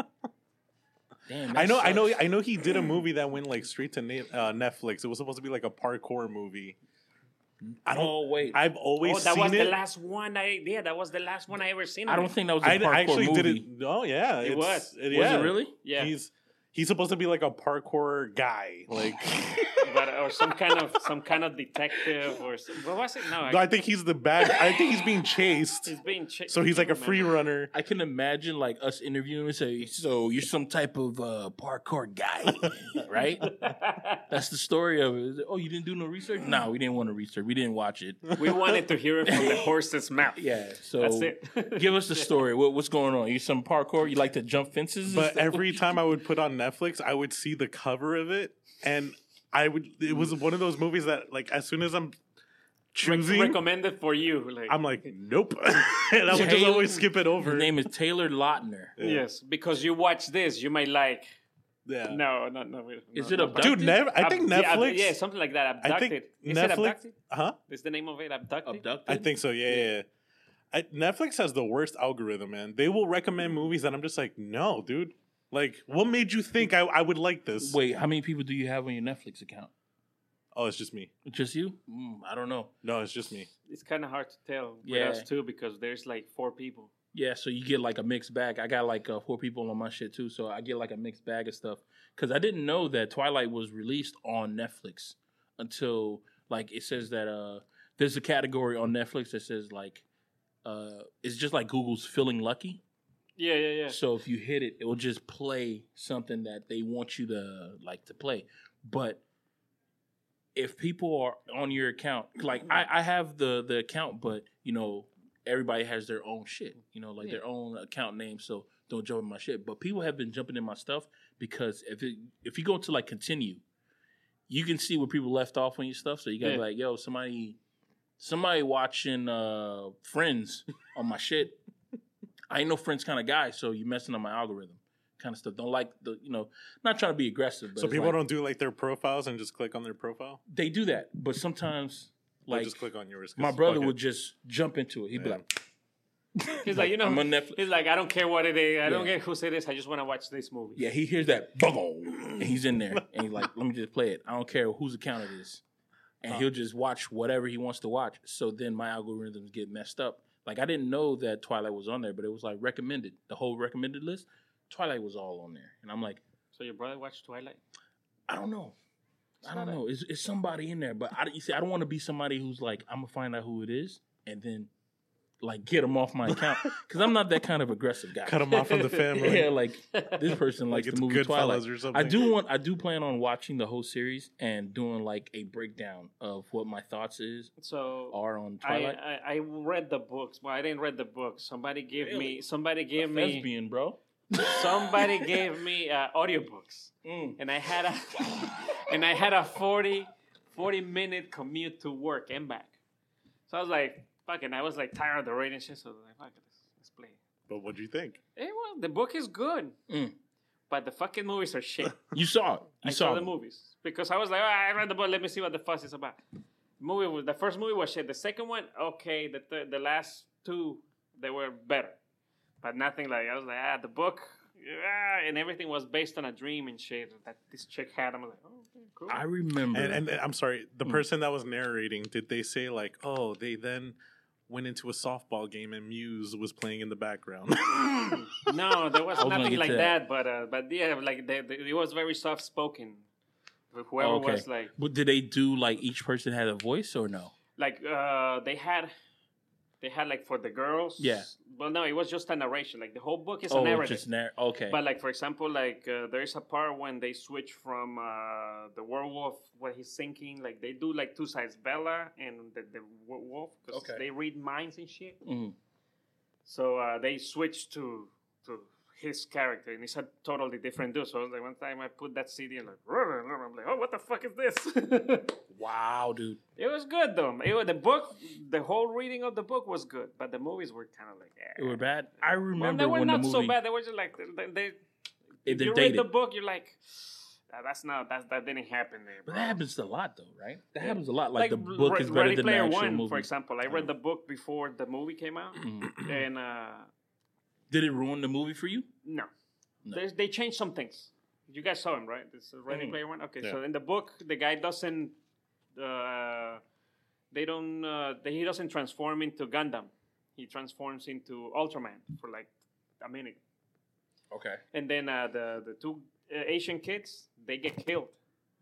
Damn, I that know, I know. I know. He did a movie that went like straight to na- uh, Netflix. It was supposed to be like a parkour movie. I don't. Oh wait, I've always oh, that seen was it. the last one I yeah, that was the last one I ever seen. I don't think that was a I, parkour I actually movie. did it. Oh yeah, It was. It, Was yeah. it really? Yeah. He's He's supposed to be like a parkour guy. Like but or some kind of some kind of detective or some, what was it? No, No, I think he's the bad. I think he's being chased. he's being chased. So he's like a free runner. I can imagine like us interviewing him and say, "So you're some type of uh, parkour guy, right?" That's the story of it. Oh, you didn't do no research? No, we didn't want to research. We didn't watch it. we wanted to hear it from the horse's mouth. Yeah, so That's it. give us the story. What, what's going on? You some parkour? You like to jump fences? But every time I would put on Netflix, I would see the cover of it, and I would. It was one of those movies that, like, as soon as I'm choosing, recommended for you. Like I'm like, nope, and I would just Taylor- always skip it over. his name is Taylor Lautner. Yeah. yes, because you watch this, you might like. Yeah. No, no, no. wait, Is no, it no, abducted? Dude, nev- I think Ab- yeah, Netflix. Yeah, something like that. I Abducted. think Is it Netflix. abducted? Huh? Is the name of it abducted? Abducted. I think so. Yeah, yeah. yeah. I, Netflix has the worst algorithm, man. They will recommend movies that I'm just like, no, dude. Like, what made you think I, I would like this? Wait, how many people do you have on your Netflix account? Oh, it's just me. Just you? Mm, I don't know. No, it's just me. It's kind of hard to tell Yeah. with us too because there's like four people. Yeah, so you get like a mixed bag. I got like uh, four people on my shit too, so I get like a mixed bag of stuff. Because I didn't know that Twilight was released on Netflix until like it says that uh there's a category on Netflix that says like uh it's just like Google's feeling lucky. Yeah, yeah, yeah. So if you hit it, it will just play something that they want you to like to play. But if people are on your account, like I, I have the the account, but you know everybody has their own shit, you know, like Yeah. their own account name. So don't jump in my shit. But people have been jumping in my stuff because if it if you go to like continue, you can see where people left off on your stuff. So you gotta Yeah. be like, yo, somebody somebody watching uh Friends on my shit. I ain't no Friends kind of guy, so you're messing up my algorithm kind of stuff. Don't like the you know, not trying to be aggressive, but so people like, don't do like their profiles and just click on their profile. they do that, but sometimes Like, like just click on yours. 'cause my brother would just jump into it. He'd be Yeah. like, He's like, you know, I'm on Netflix. he's like, I don't care what it is. I don't Yeah. care who said this. I just want to watch this movie. Yeah, he hears that boom, and he's in there, and he's like, "Let me just play it. I don't care whose account it is," and uh. he'll just watch whatever he wants to watch. So then my algorithms get messed up. Like I didn't know that Twilight was on there, but it was like recommended. The whole recommended list, Twilight was all on there, and I'm like, So your brother watched Twilight? I don't know. I don't know. It's, it's somebody in there, but I, you see, I don't want to be somebody who's like, I'm gonna find out who it is, and then like get them off my account because I'm not that kind of aggressive guy. cut them off from the family. yeah, like this person likes it's the movie Twilight. Or something. I do want. I do plan on watching the whole series and doing like a breakdown of what my thoughts is So are on I, Twilight. I I read the books. Well, I didn't read the books. Somebody gave Really? me. Somebody gave A me. lesbian, bro. Somebody gave me uh, audiobooks, Mm. and I had a and I had a 40, 40 minute commute to work and back. So I was like, fucking. I was like tired of the rating shit. So I was like, fuck it, let's, let's play. But what do you think? Hey, well, the book is good, Mm. but the fucking movies are shit. You saw it. You I saw, saw the it. movies because I was like, "Ah, I read the book. Let me see what the fuss is about. Movie was the first movie was shit. The second one, okay. The third, the last two, they were better, but nothing like I was like, ah, the book, yeah, and everything was based on a dream and shit that this chick had. I'm like, oh, okay, cool. I remember. And, and, and I'm sorry, the Mm. person that was narrating, did they say like, oh, they then went into a softball game and Muse was playing in the background? no, there was I was gonna nothing like that. that. But uh, but yeah, like they, they, it was very soft spoken. Whoever Oh, okay. was like, But did they do like each person had a voice or no? like uh they had they had like for the girls Yeah. Well no it was just a narration like the whole book is a oh, narrative just narr- okay. but like for example like uh, there's a part when they switch from uh the werewolf what he's thinking like they do like two sides bella and the, the wo- wolf 'cause Okay. they read minds and shit Mhm. so uh they switch to to his character and it's a totally different dude so I was like one time i put that cd and like i'm like oh what the fuck is this Wow, dude. It was good though. It was, the book, the whole reading of the book was good, but the movies were kind of like. Eh. They were bad. I remember Well, they were not the movie. so bad. They were just like they. they If you read the book, you're like, "Ah, that's not that that didn't happen there. But that happens a lot, though, right? That Yeah. happens a lot. Like, the Re- book is better Ready than the actual One, movie. for example. I read the book before the movie came out, Mhm. and uh, Did it ruin the movie for you? No, No. There's, they changed some things. You guys saw him, right? This is Ready Mhm. Player One. Okay, Yeah. so in the book, the guy doesn't. Uh, they don't. Uh, he doesn't transform into Gundam. He transforms into Ultraman for like a minute. Okay. And then uh, the the two uh, Asian kids they get killed